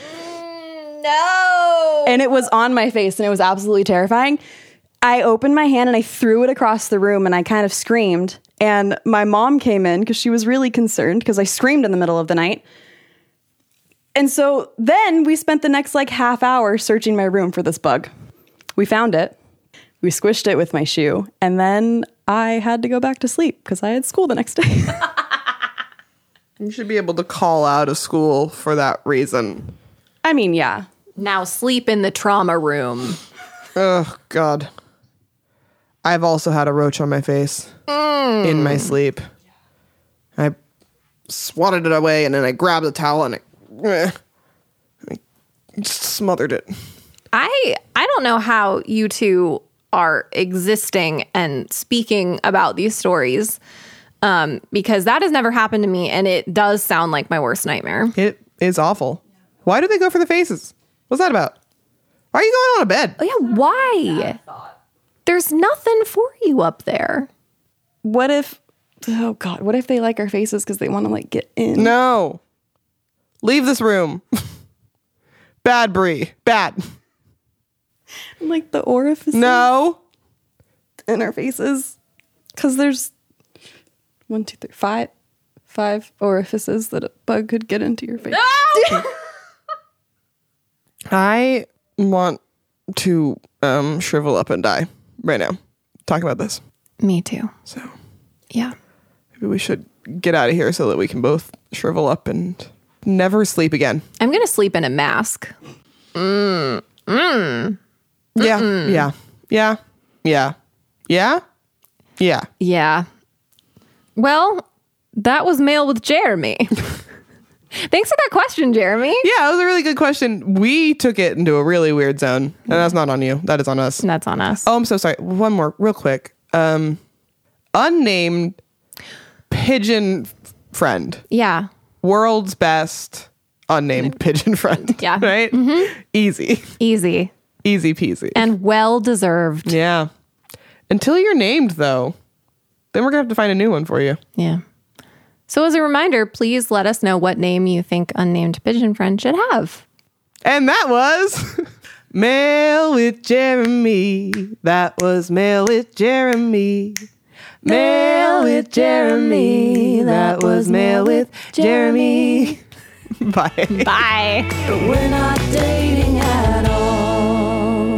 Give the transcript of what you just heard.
No. And it was on my face and it was absolutely terrifying. I opened my hand and I threw it across the room and I kind of screamed. And my mom came in because she was really concerned because I screamed in the middle of the night. And so then we spent the next like half hour searching my room for this bug. We found it. We squished it with my shoe. And then I had to go back to sleep because I had school the next day. You should be able to call out of school for that reason. I mean, yeah. Now sleep in the trauma room. Oh God. I've also had a roach on my face in my sleep. I swatted it away and then I grabbed the towel and I, I smothered it. I I don't know how you two are existing and speaking about these stories um, because that has never happened to me, and it does sound like my worst nightmare. It is awful. Why do they go for the faces? What's that about? Why are you going on a bed? Oh, Yeah, why? There's nothing for you up there. What if? Oh God! What if they like our faces because they want to like get in? No. Leave this room. Bad Bree. Bad. Like the orifices No. in our faces, because there's one, two, three, five, five orifices that a bug could get into your face. I want to um, shrivel up and die right now. Talk about this. Me too. So Yeah. maybe we should get out of here so that we can both shrivel up and never sleep again. I'm going to sleep in a mask. Yeah. Yeah. Yeah. Yeah. Yeah. Yeah. Yeah. Well, that was mail with Jeremy. Thanks for that question, Jeremy. Yeah, it was a really good question. We took it into a really weird zone. And that's not on you. That is on us. That's on us. Oh, I'm so sorry. One more, real quick. Um, unnamed pigeon f- friend, Yeah. world's best unnamed pigeon friend. Yeah. right. Easy, Easy easy peasy. and well deserved. yeah. Until you're named, though, then we're gonna have to find a new one for you. Yeah. So, as a reminder, please let us know what name you think unnamed pigeon friend should have. And that was Mail with Jeremy. That was Mail with Jeremy. Mail with Jeremy. That was Mail with Jeremy. Bye. Bye.